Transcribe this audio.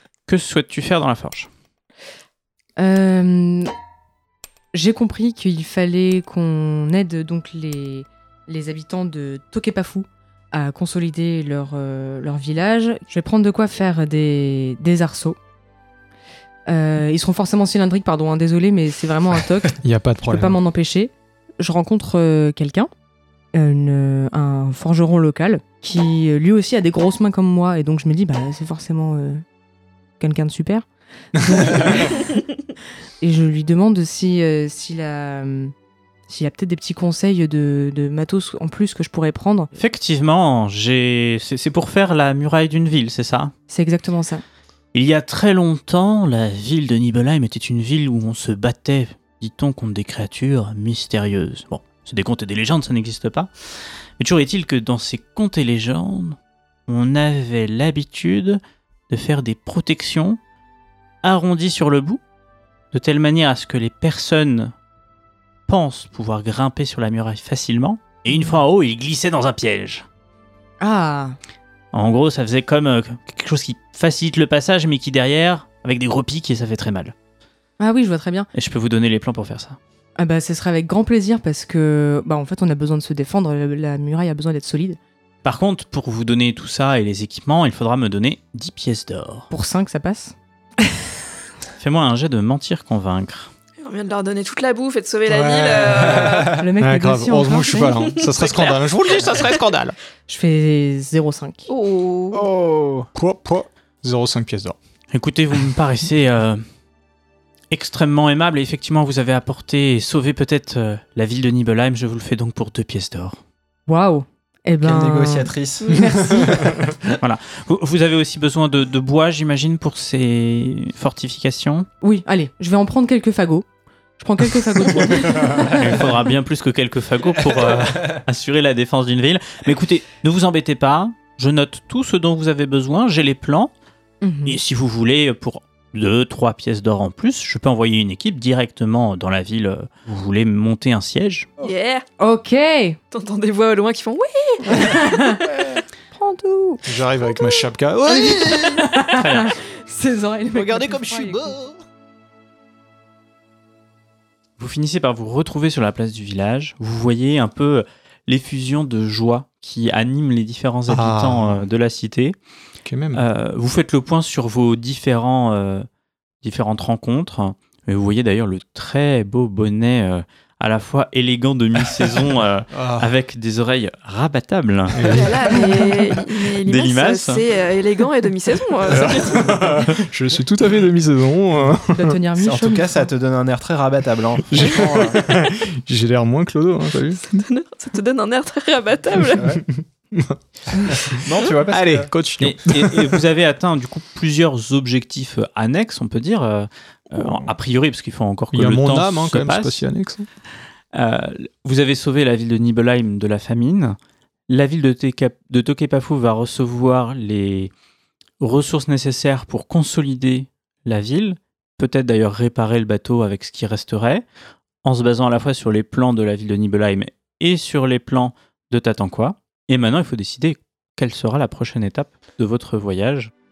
Que souhaites-tu faire dans la forge Euh, J'ai compris qu'il fallait qu'on aide donc les, les habitants de Tokepafu à consolider leur, euh, leur village. Je vais prendre de quoi faire des, des arceaux. Euh, ils seront forcément cylindriques, pardon, hein, désolé, mais c'est vraiment un toc. Il n'y a pas de Je peux problème. pas m'en empêcher. Je rencontre euh, quelqu'un, une- euh, un forgeron local, qui euh, lui aussi a des grosses mains comme moi, et donc je me dis, bah, c'est forcément euh, quelqu'un de super. et je lui demande si, euh, s'il a, euh, s'il a peut-être des petits conseils de, de matos en plus que je pourrais prendre. Effectivement, j'ai... c'est c'est pour faire la muraille d'une ville, c'est ça C'est exactement ça. Il y a très longtemps, la ville de Nibelheim était une ville où on se battait, dit-on, contre des créatures mystérieuses. Bon, c'est des contes et des légendes, ça n'existe pas. Mais toujours est-il que dans ces contes et légendes, on avait l'habitude de faire des protections arrondies sur le bout, de telle manière à ce que les personnes pensent pouvoir grimper sur la muraille facilement, Et une fois en haut, il glissait dans un piège. Ah, En gros, ça faisait comme euh, quelque chose qui facilite le passage, mais qui derrière, avec des gros pics, et ça fait très mal. ah oui, je vois très bien. Et je peux vous donner les plans pour faire ça. Ah bah, ce sera avec grand plaisir parce que, bah, en fait, on a besoin de se défendre. La, la muraille a besoin d'être solide. Par contre, pour vous donner tout ça et les équipements, il faudra me donner 10 pièces d'or. Pour 5, ça passe. Fais-moi un jet de mentir-convaincre. On vient de leur donner toute la bouffe et de sauver la Ouais. ville. euh, Le mec Ouais, Ah, grave. négocie Heureusement encore, que je suis pas là. hein. Ça serait scandale. Je vous le dis, ça serait scandale. Je fais 0,5. Oh. Oh Pouah, pouah. 0,5 pièces d'or. Écoutez, vous me paraissez euh, extrêmement aimable, et effectivement, vous avez apporté et sauvé peut-être euh, la ville de Nibelheim. Je vous le fais donc pour 2 pièces d'or. Waouh. Eh Quelle ben. négociatrice Merci. Vous- Vous avez aussi besoin de, de bois, j'imagine, pour ces fortifications. Oui, allez, je vais en prendre quelques fagots. Je prends quelques fagots de bois. Il faudra bien plus que quelques fagots pour euh, assurer la défense d'une ville. Mais écoutez, ne vous embêtez pas. Je note tout ce dont vous avez besoin. J'ai les plans. Mhm. Et si vous voulez, pour deux, trois pièces d'or en plus, je peux envoyer une équipe directement dans la ville. Vous voulez monter un siège Yeah Ok. T'entends des voix au loin qui font oui Prends tout. J'arrive avec ma chapka. Ouais, Très bien. 16 ans. et le mec regardez le plus comme je froid, suis il est beau. con. Vous finissez par vous retrouver sur la place du village. Vous voyez un peu l'effusion de joie qui anime les différents Ah. habitants euh, de la cité. Ok, même. Euh, vous faites le point sur vos différents, euh, différentes rencontres. Et vous voyez d'ailleurs le très beau bonnet euh, à la fois élégant de mi-saison euh, Ah. avec des oreilles rabattables. Voilà, oh mais, mais Des limaces, limaces. c'est euh, élégant et demi-saison. euh, c'est- Je suis tout à fait demi-saison. hein. Il doit tenir C'est- mi En tout cas, ça te donne un air très rabattable. hein. Franchement, euh, J'ai l'air moins clodo, hein, t'as vu Ça te donne un air très rabattable. non, tu vois pas. Allez, coach. Et, et- et vous avez atteint du coup plusieurs objectifs euh, annexes, on peut dire, euh, euh, a priori, parce qu'il faut encore que Oh. Il y a le mon temps âme, hein, se quand même, c'est passe. pas si annexe. Euh, vous avez sauvé la ville de Nibelheim de la famine. La ville de, Teka- de Tokepafu va recevoir les ressources nécessaires pour consolider la ville, peut-être d'ailleurs réparer le bateau avec ce qui resterait, en se basant à la fois sur les plans de la ville de Nibelheim et sur les plans de Tatankwa. Et maintenant, il faut décider quelle sera la prochaine étape de votre voyage.